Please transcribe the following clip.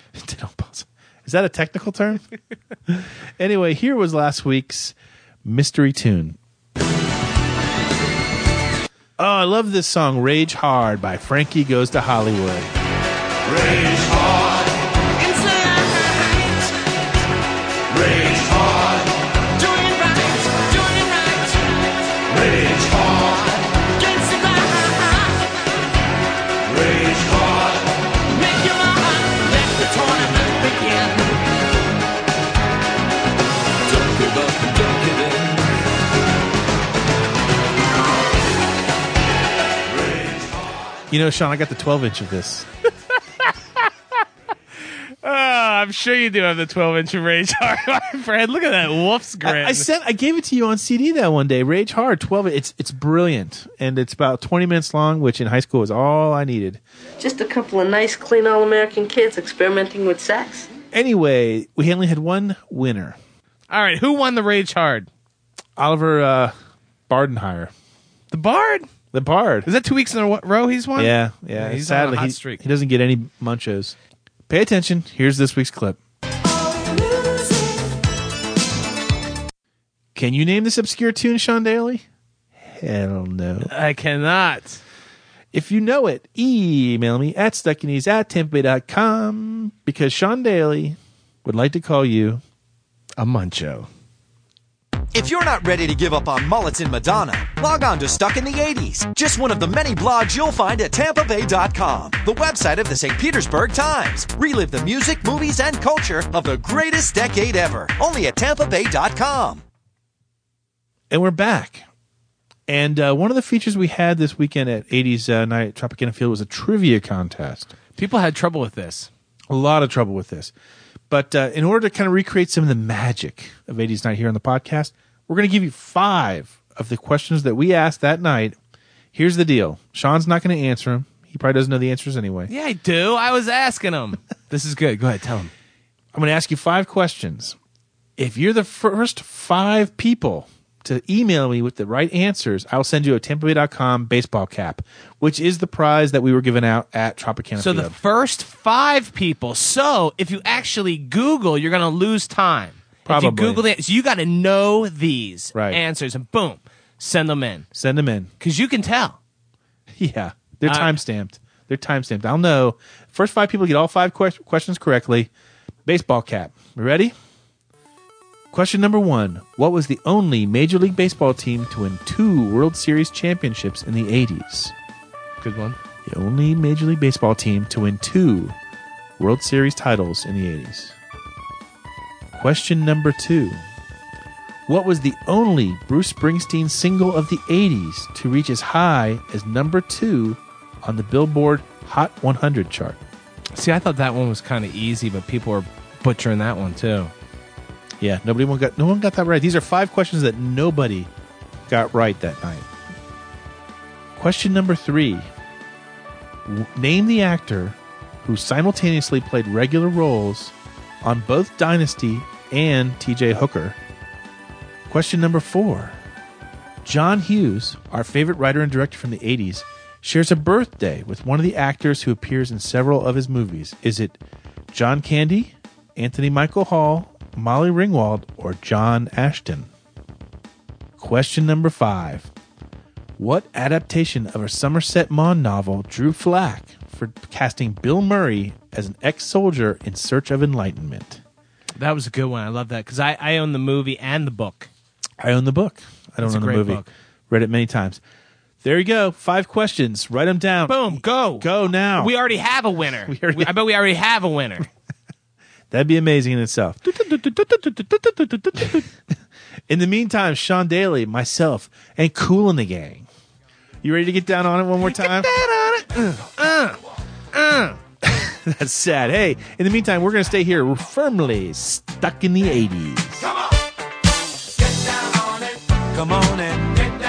Dead on balls. Is that a technical term? anyway, here was last week's mystery tune. Oh, I love this song, Rage Hard by Frankie Goes to Hollywood. Rage hard. You know, Sean, I got the 12 inch of this. Oh, I'm sure you do have the 12 inch of Rage Hard, my friend. Look at that wolf's grin. I, I sent, I gave it to you on CD that one day. Rage Hard, 12. It's it's brilliant, and it's about 20 minutes long, which in high school was all I needed. Just a couple of nice, clean, all American kids experimenting with sex. Anyway, we only had one winner, All right, who won the Rage Hard? Oliver uh, Bardenhire. The Bard? The Bard. Is that two weeks in a row he's won? Yeah, yeah. he's Sadly, on a hot he, streak. he doesn't get any munchos. Pay attention. Here's this week's clip. Can you name this obscure tune, Sean Daly? Hell no. I cannot. If you know it, email me at stuckinees at tampabay.com because Sean Daly would like to call you A Muncho. If you're not ready to give up on mullets and Madonna, log on to Stuck in the 80s, just one of the many blogs you'll find at TampaBay.com, the website of the St. Petersburg Times. Relive the music, movies, and culture of the greatest decade ever, only at TampaBay.com. And we're back. And uh, one of the features we had this weekend at 80s uh, Night at Tropicana Field was a trivia contest. People had trouble with this. A lot of trouble with this. But uh, in order to kind of recreate some of the magic of 80s Night here on the podcast, we're going to give you five of the questions that we asked that night. Here's the deal Sean's not going to answer them. He probably doesn't know the answers anyway. Yeah, I do. I was asking him. this is good. Go ahead, tell him. I'm going to ask you five questions. If you're the first five people to email me with the right answers, I'll send you a TampaBay.com baseball cap, which is the prize that we were giving out at Tropicana So Field. the first five people. So if you actually Google, you're going to lose time. If Probably. you Google the, so you got to know these Right. answers and boom, send them in Send them in. because you can tell. Yeah, they're Uh, time stamped. They're time stamped. I'll know. First five people get all five que- questions correctly. Baseball cap. You ready? Question number one What was the only Major League Baseball team to win two World Series championships in the 80s? Good one. The only Major League Baseball team to win two World Series titles in the 80s. Question number two What was the only Bruce Springsteen single of the 80s to reach as high as number two on the Billboard Hot 100 chart? See, I thought that one was kind of easy, but people were butchering that one too. Yeah, nobody got no one got that right. These are five questions that nobody got right that night. Question number three: Name the actor who simultaneously played regular roles on both Dynasty and T.J. Hooker. Question number four: John Hughes, our favorite writer and director from the '80s, shares a birthday with one of the actors who appears in several of his movies. Is it John Candy, Anthony Michael Hall, Molly Ringwald, or John Ashton? Question number five. What adaptation of a Somerset Maugham novel drew flack for casting Bill Murray as an ex soldier in search of enlightenment? That was a good one. I love that because I, I own the movie and the book. I own the book. I don't own the movie. book. Read it many times. There you go. Five questions. Write them down. Boom, go. Go now. We already have a winner. We I bet we already have a winner. That'd be amazing in itself. In the meantime, Sean Daly, myself, and Kool and the Gang. You ready to get down on it one more time? Uh, uh, uh. That's sad. Hey, in the meantime, we're going to stay here We're firmly stuck in the 80s. Come on get